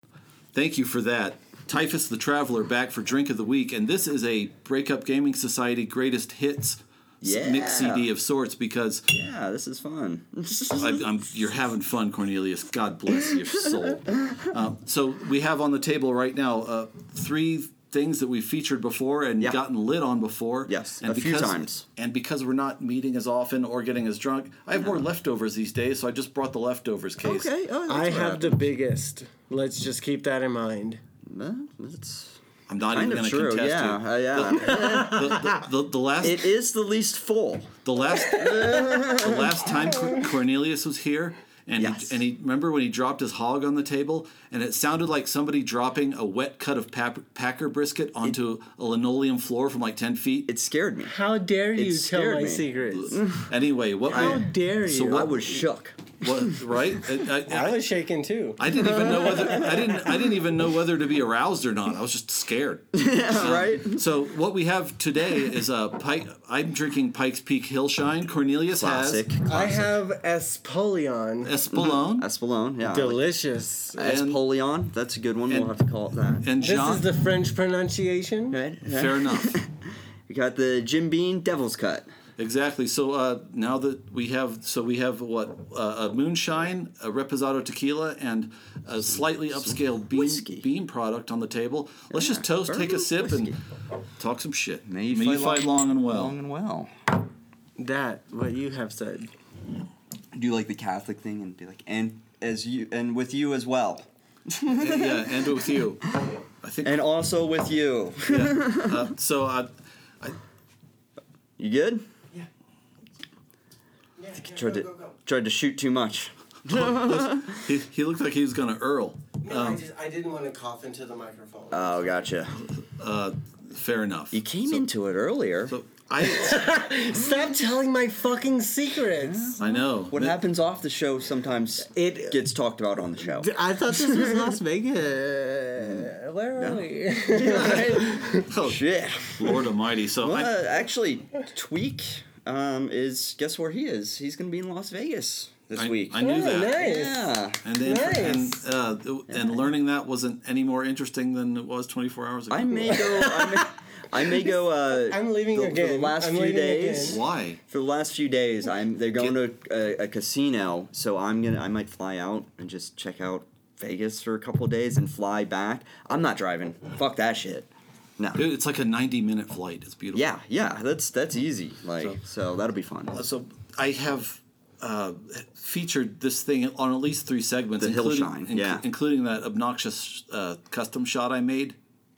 Thank you for that. Typhus the Traveler back for drink of the week, and this is a Breakup Gaming Society greatest hits s- Yeah. mix CD of sorts because yeah. This is fun. I, I'm, you're having fun, Cornelius. God bless your soul. Um, so we have on the table right now uh, three things that we've featured before and Yeah. gotten lit on before. Yes, and a few times. And because we're not meeting as often or getting as drunk, I have more leftovers these days, so I just brought the leftovers case. okay. Oh, I have the biggest. Let's just keep that in mind. That's I'm not kind even going of to true. contest Yeah. you. uh, yeah. The, the, the, the last it is the least full. The last the last time Cor- Cornelius was here, and Yes. he, and he remember when he dropped his hog on the table, and it sounded like somebody dropping a wet cut of pap- packer brisket onto a linoleum floor from like ten feet. It scared me. How dare you tell scared my me. secrets? anyway, what? How dare you? Mm-hmm. So I what? was shook. what right? I, I- I was shaken too. I didn't even know whether I didn't I didn't even know whether to be aroused or not. I was just scared. Uh, right? So what we have today is a pike. I'm drinking Pike's Peak Hillshine. Cornelius Classic. I have Espolion. has Espolone Mm-hmm. Espolone. Yeah. Delicious. and- Espolion. That's a good one. and- we'll have to call it that. and This John. is the French pronunciation. Right? right. Fair enough. We got the Jim Bean Devil's Cut. Exactly. So uh, now that we have, so we have what uh, a moonshine, a reposado tequila, and a slightly upscale bean whiskey. bean product on the table. Let's just Yeah, toast, take a bourbon sip, whiskey. and talk some shit. May you fight long- long and well. Long and well. That, what you have said. Do like the Catholic thing and be like, and as you, and with you as well. And, yeah, and with you, I think And also with you. so. Uh, You good? Yeah. tried to tried to shoot too much. he, he looked like he was gonna Earl. I, just, I didn't want to cough into the microphone. Oh, gotcha. Fair enough. You came into it earlier. So I Stop telling my fucking secrets. I know. what happens off the show sometimes It- gets talked about on the show. I thought this was Las Vegas. Where are we? Oh, Shit. Lord Almighty. So I, Well, uh, actually, Tweak um, is guess where he is? He's gonna be in Las Vegas this I, week. I knew Oh, that. nice. yeah. And, the Nice. and, uh, th- and learning that wasn't any more interesting than it was 24 hours ago. I may go. I may, I may go. Uh, I'm leaving the, For the again. last I'm few leaving days. again. Why? For the last few days, I'm they're going to a, a casino, so I'm gonna I might fly out and just check out Vegas for a couple of days and fly back. I'm not driving. Fuck that shit. No. Dude, it's like a 90 minute flight. It's beautiful. Yeah, yeah, that's that's easy. Like So- so, that'll be fun. So I have uh, featured this thing on at least three segments, The hill including, shine, yeah. including that obnoxious uh, custom shot I made.